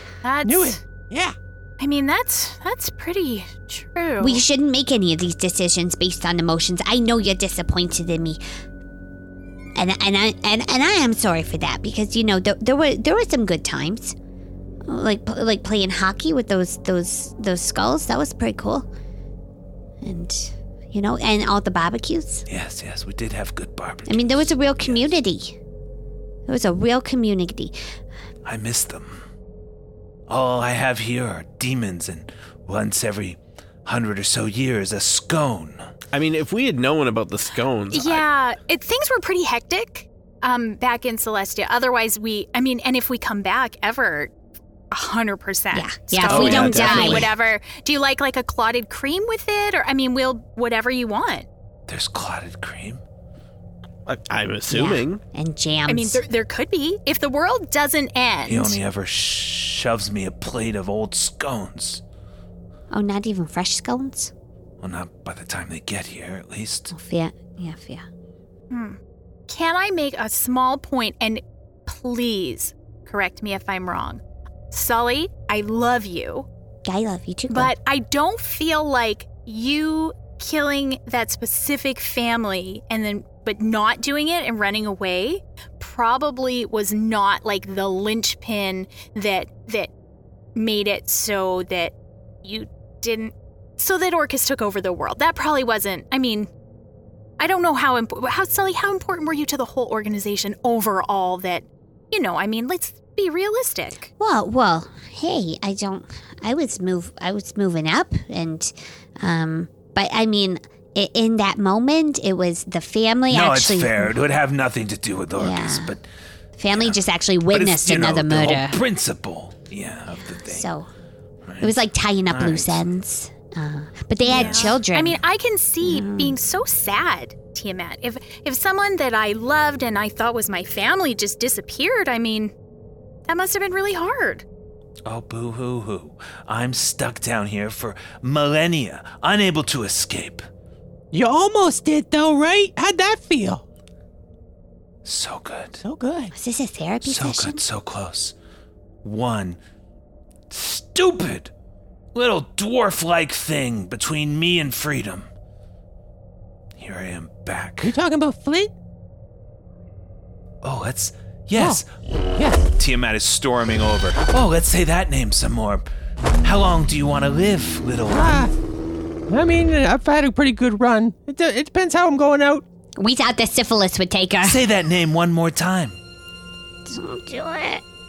That's. Knew it. Yeah. I mean, that's that's pretty true. We shouldn't make any of these decisions based on emotions. I know you're disappointed in me. And and I and, and I am sorry for that because you know there, there were there were some good times. Like like playing hockey with those those those skulls. That was pretty cool. And you know, and all the barbecues. Yes, yes, we did have good barbecue. I mean, there was a real community. There was a real community. I miss them. All I have here are demons, and once every hundred or so years, a scone. I mean, if we had known about the scones, I- Yeah, it, things were pretty hectic um, back in Celestia. Otherwise, we, I mean, and if we come back ever, 100%. Yeah, yeah, if stuff we like don't that, I mean, die. Whatever. Do you like like a clotted cream with it? Or, I mean, we'll, whatever you want. There's clotted cream. I, I'm assuming. And jams. I mean, there, there could be. If the world doesn't end. He only ever shoves me a plate of old scones. oh, not even fresh scones. Well, not by the time they get here, at least. Oh, fair. Yeah, fair. Hmm. Can I make a small point and please correct me if I'm wrong? Sully, I love you. I love you too. girl. But I don't feel like you killing that specific family and then but not doing it and running away probably was not like the linchpin that that made it so that you didn't so that Orcus took over the world. That probably wasn't. I mean, I don't know how important how Sully, how important were you to the whole organization overall that you know, I mean, let's be realistic. Well, well, hey, I don't. I was move. I was moving up, and um, but I mean, i in that moment, it was the family. no, actually, it's fair. It would have nothing to do with Orcus, Yeah. but Family just actually but it's, witnessed you know, another the whole murder, principle, yeah, of the thing. so right? it was like tying up All loose right. ends. Uh, but they had children. I mean, I can see being so sad, Tiamat. If if someone that I loved and I thought was my family just disappeared, I mean, that must have been really hard. Oh, boo hoo hoo. I'm stuck down here for millennia, unable to escape. You almost did though, right? How'd that feel? So good. So good. was this a therapy So session? good, so close. One stupid little dwarf like thing between me and freedom. Here I am back. You talking about Flint? Oh, that's. Yes! Oh, Yeah. Tiamat is storming over. Oh, let's say that name some more. How long do you want to live, little one? Ah. I mean, I've had a pretty good run. It, de- it depends how I'm going out. we thought the syphilis would take her. Say that name one more time. Don't do it.